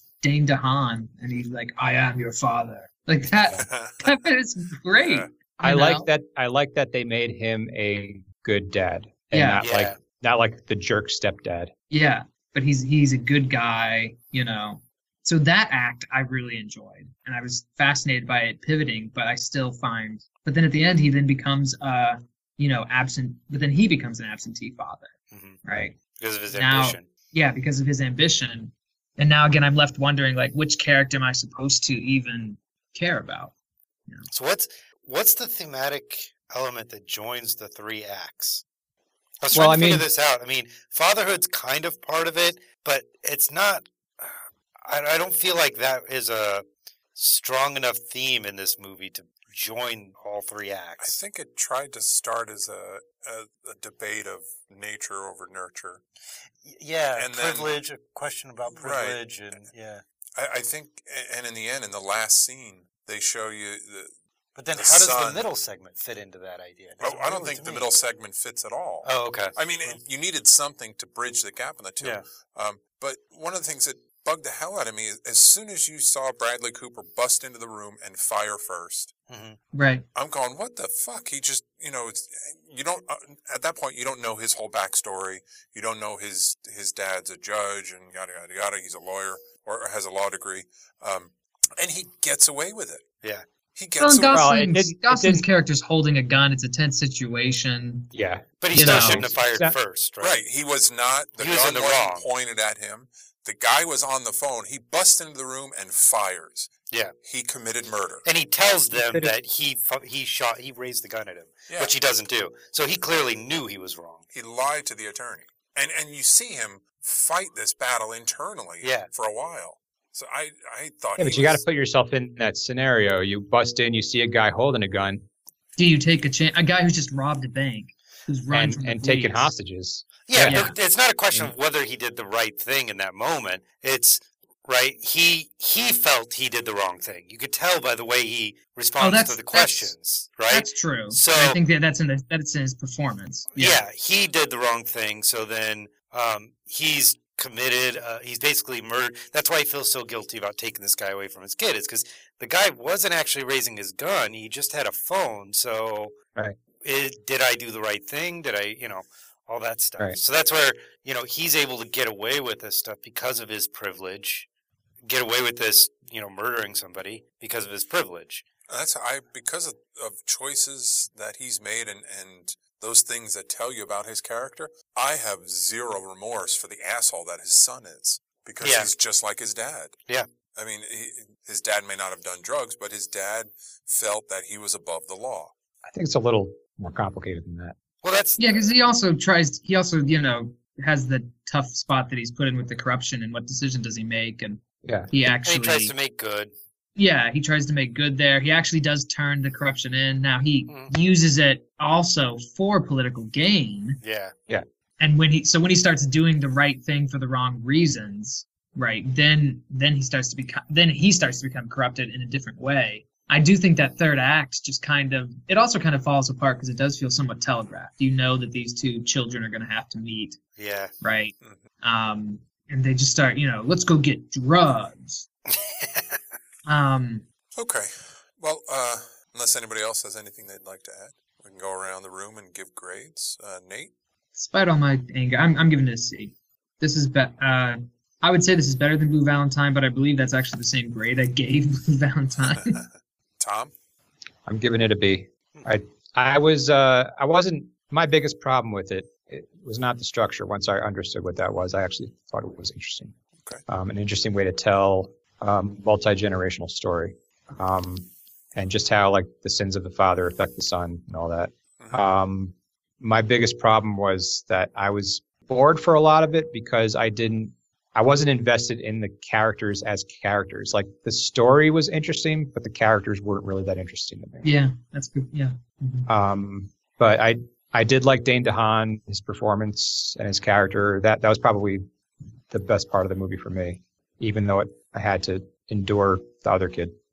dane dehaan and he's like i am your father like that that bit is great Yeah. I you like know? that I like that they made him a good dad. And Yeah. not Yeah. like not like the jerk stepdad. yeah but he's he's a good guy you know so that act i really enjoyed and i was fascinated by it pivoting but i still find but then at the end he then becomes uh you know absent but then he becomes an absentee father Mhm. Mm-hmm. right Because of his Now- ambition. yeah because of his ambition and now again i'm left wondering like which character am i supposed to even care about So what's what's the thematic element that joins the three acts? I was trying Well, I to figure mean- this out. I mean, fatherhood's kind of part of it, but it's not. I, I don't feel like that is a strong enough theme in this movie to join all three I acts. think it tried to start as a, a, a debate of nature over nurture. Y- yeah, and then- privilege, a question about Right. privilege, and yeah, I, I think, a- and in the end, in the last scene, they show you the. But then, The how does sun. the middle segment fit into that idea? It Oh, doesn't I don't really to think the me. middle segment fits at all. Oh, okay. I mean, it, you needed something to bridge the gap in the two. Yeah. Um, but one of the things that bugged the hell out of me is as soon as you saw Bradley Cooper bust into the room and fire first, Mhm. Right. I'm going, what the fuck? He just, you know, it's, you don't, uh, at that point, you don't know his whole backstory. You don't know his, his dad's a judge and yada, yada, yada. He's a lawyer or, or has a law degree. Um, and he gets away with it. Yeah. He Well, gets and away Well, it Gosling's, didn't- it Gosling's didn't- character's holding a gun. It's a tense situation. Yeah. But he You still know. shouldn't have fired Yeah. first, right? Right. He was not. The He was in gun the was wrong. not pointed at him. The guy was on the phone. He busts into the room and fires. Yeah. He committed murder. And he tells them But it- that he fu- he shot, he raised the gun at him, Yeah. which he doesn't do. So he clearly knew he was wrong. He lied to the attorney. And and you see him fight this battle internally Yeah. for a while. So I I thought Yeah, he but you got was- to put yourself in that scenario. You bust in, you see a guy holding a gun Do you take a chance? A guy who's just robbed a bank, who's run and, from the and taking police. hostages. Yeah, Yeah. but it's not a question of whether he did the right thing in that moment. It's right. He he felt he did the wrong thing. You could tell by the way he responds to that's- the that's- questions, right? That's true. So- I think that that's in the, that's in his performance. yeah. he did the wrong thing. So then um, he's committed. Uh, he's basically murdered. That's why he feels so guilty about taking this guy away from his kid. Is because the guy wasn't actually raising his gun. He just had a phone. So Right. it, did I do the right thing? Did I, you know, all that stuff. Right. So that's where you know he's able to get away with this stuff because of his privilege. Get away with this, you know, murdering somebody because of his privilege. That's I because of, of choices that he's made and and those things that tell you about his character. I have zero remorse for the asshole that his son is because Yeah. he's just like his dad. Yeah. I mean, he, his dad may not have done drugs, but his dad felt that he was above the law. I think it's a little more complicated than that. Well, that's Yeah, because he also tries. He also, you know, has the tough spot that he's put in with the corruption and what decision does he make, and Yeah. he and he actually tries to make good. yeah he tries to make good there. He actually does turn the corruption in. Now he Mhm. uses it also for political gain, Yeah, and when he so when he starts doing the right thing for the wrong reasons, right? Then then he starts to become then he starts to become corrupted in a different way. I do think that third act just kind of it also kind of falls apart because it does feel somewhat telegraphed. You know that these two children are going to have to meet yeah. right? Um, and they just start, you know, let's go get drugs. um, Okay. Well, uh, unless anybody else has anything they'd like to add, we can go around the room and give grades. Uh, Nate, despite all my anger, I'm, I'm giving it a C. This is bet. Uh, I would say this is better than Blue Valentine, but I believe that's actually the same grade I gave Blue Valentine. Tom, I'm giving it a B. I I was uh I wasn't my biggest problem with it. It was not the structure. Once I understood what that was, I actually thought it was interesting. Okay. Um, an interesting way to tell um, multi generational story, um, and just how like the sins of the father affect the son and all that. Mhm. Um, my biggest problem was that I was bored for a lot of it because I didn't I wasn't invested in the characters as characters. Like the story was interesting, but the characters weren't really that interesting to me. yeah, that's good. Yeah. Mhm. Um, but I I did like Dane DeHaan, his performance and his character. That that was probably the best part of the movie for me, even though it, I had to endure the other kid.